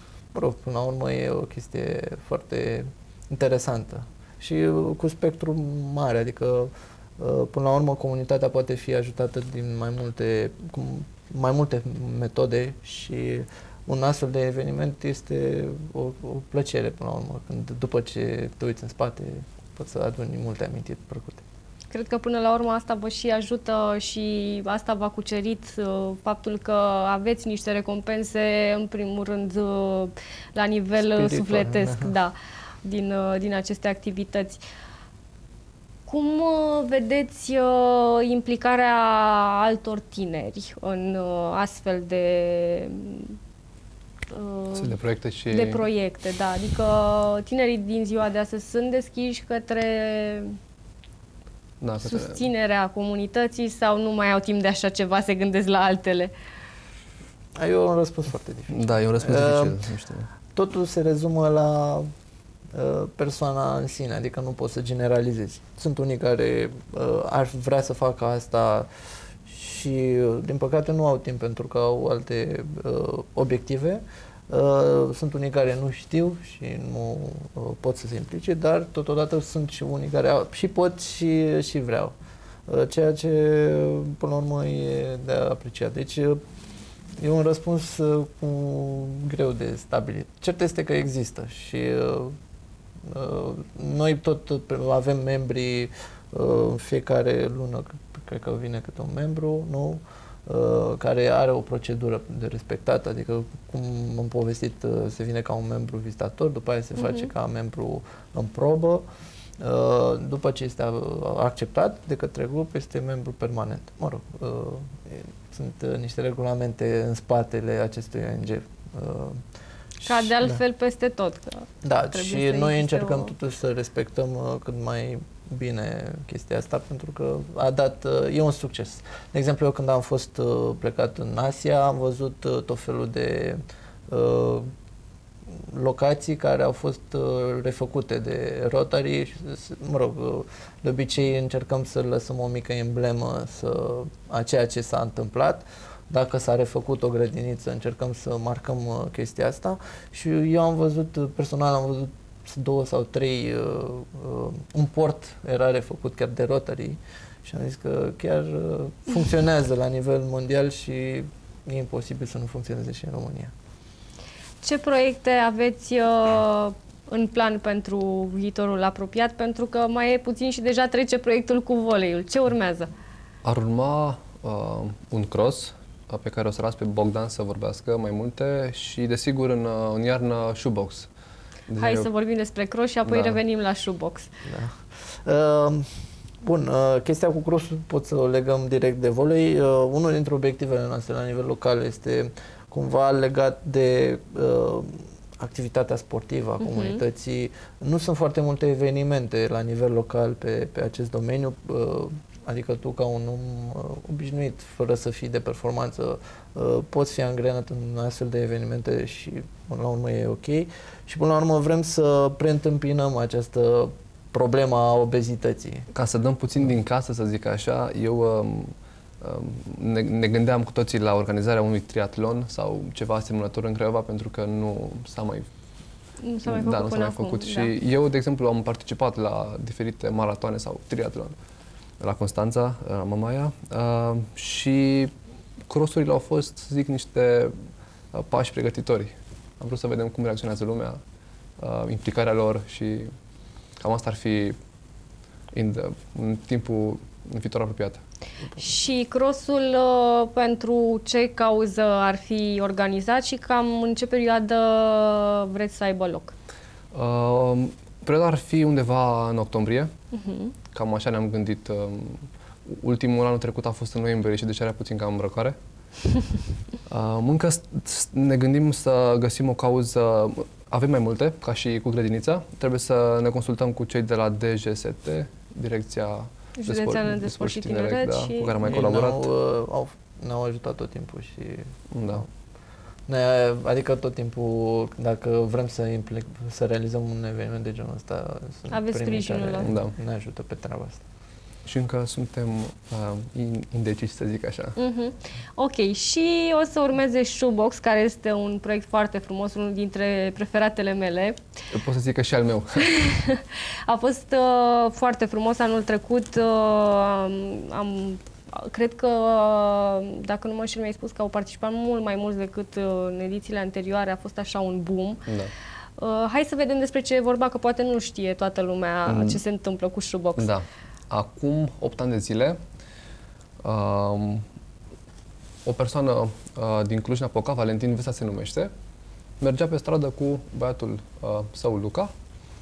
Mă rog, până la urmă e o chestie foarte interesantă și uh, cu spectru mare, adică uh, până la urmă comunitatea poate fi ajutată din mai multe, cu mai multe metode și un astfel de eveniment este o, o plăcere până la urmă, când după ce te uiți în spate poți să aduni multe amintiri plăcute. Cred că până la urmă asta vă și ajută și asta v-a cucerit uh, faptul că aveți niște recompense, în primul rând, uh, la nivel uh, Spiritual, sufletesc, da. da, din, uh, din aceste activități. Cum uh, vedeți uh, implicarea altor tineri în uh, astfel de uh, Astfel de proiecte și... de proiecte, da. Adică tinerii din ziua de astăzi sunt deschiși către Da, către- susținerea comunității sau nu mai au timp de așa ceva, se gândesc la altele? Ai un răspuns foarte dificil. Da, e un răspuns Uh, dificil, nu știu. Totul se rezumă la uh, persoana în sine, adică nu poți să generalizezi. Sunt unii care uh, ar vrea să facă asta și, uh, din păcate, nu au timp pentru că au alte uh, obiective. Uh, sunt unii care nu știu și nu uh, pot să se implice, dar totodată sunt și unii care au, și pot și, și vreau. Uh, ceea ce, până la urmă, e de apreciat. Deci, uh, E un răspuns uh, cu greu de stabilit. Cert este că există și uh, uh, noi tot uh, avem membri uh, în fiecare lună, cred că vine câte un membru, nu? Uh, care are o procedură de respectat, adică cum am povestit, uh, se vine ca un membru vizitator, după aia se Mhm. face ca membru în probă, Uh, după ce este uh, acceptat de către grup, este membru permanent. Mă rog, uh, e- sunt uh, niște regulamente în spatele acestui ONG. Uh, Ca și- de altfel peste tot. Că Da, trebuie și să noi existe încercăm o- totuși să respectăm uh, cât mai bine chestia asta pentru că a dat, uh, e un succes. De exemplu, eu când am fost uh, plecat în Asia, am văzut uh, tot felul de uh, locații care au fost uh, refăcute de Rotary și, s- mă rog, uh, de obicei încercăm să lăsăm o mică emblemă să, a ceea ce s-a întâmplat. Dacă s-a refăcut o grădiniță, încercăm să marcăm uh, chestia asta și eu am văzut, uh, personal am văzut două sau trei, uh, uh, un port era refăcut chiar de Rotary și am zis că chiar uh, funcționează la nivel mondial și e imposibil să nu funcționeze și în România. Ce proiecte aveți uh, în plan pentru viitorul apropiat? Pentru că mai e puțin și deja trece proiectul cu voleiul. Ce urmează? Ar urma uh, un cross uh, pe care o să las pe Bogdan să vorbească mai multe și, desigur, în, uh, în iarnă shoebox. Deci Hai eu- să vorbim despre cross și apoi Da. revenim la shoebox. Da. Uh, bun, uh, chestia cu crossul pot să o legăm direct de volei. Uh, unul dintre obiectivele noastre la nivel local este cumva legat de uh, activitatea sportivă a Mhm. comunității. Nu sunt foarte multe evenimente la nivel local pe, pe acest domeniu. Uh, Adică tu, ca un om uh, obișnuit, fără să fii de performanță, uh, poți fi angrenat în astfel de evenimente și, până la urmă, e ok. Și, până la urmă, vrem să preîntâmpinăm această problemă a obezității. Ca să dăm puțin din casă, să zic așa, eu um, um, ne, ne gândeam cu toții la organizarea unui triatlon sau ceva asemănător în Craiova, pentru că nu s-a mai Nu s-a mai făcut da, nu s-a până mai acum. făcut. da. Și eu, de exemplu, am participat la diferite maratoane sau triatlon la Constanța, la Mamaia, uh, și crossurile au fost, să zic, niște uh, pași pregătitori. Am vrut să vedem cum reacționează lumea, uh, implicarea lor și cam asta ar fi în, în timpul în viitor apropiat. Și crossul uh, pentru ce cauză ar fi organizat și cam în ce perioadă vreți să aibă loc? Uh, perioada ar fi undeva în octombrie, Mhm. cam așa ne-am gândit. Uh, ultimul anul trecut a fost în noiembrie și deci era puțin cam răcoare. Uh, încă s- s- ne gândim să găsim o cauză, avem mai multe, ca și cu grădinița. Trebuie să ne consultăm cu cei de la DGST, Direcția de Județeană Sport, de Sport și Tineret da, și- cu care am mai Ei colaborat. Ne-au, uh, au, ne-au ajutat tot timpul și... Da. Ne, adică tot timpul, dacă vrem să, implic, să realizăm un eveniment de genul ăsta, sunt Aveți primii sprijinul care lor. ne ajută pe treaba asta. Și încă suntem uh, in- indeciși, să zic așa. Mhm. Ok, și o să urmeze Shoebox, care este un proiect foarte frumos, unul dintre preferatele mele. Eu pot să zic că și al meu. A fost uh, foarte frumos anul trecut. Uh, am, am cred că, dacă nu mă înșel, mi-ai spus că au participat mult mai mulți decât uh, în edițiile anterioare, a fost așa un boom. Da. Uh, hai să vedem despre ce e vorba, că poate nu știe toată lumea Mm. ce se întâmplă cu Shoebox. Da. Acum 8 ani de zile, um, o persoană uh, din Cluj-Napoca, Valentin Vesa se numește, mergea pe stradă cu băiatul uh, său, Luca,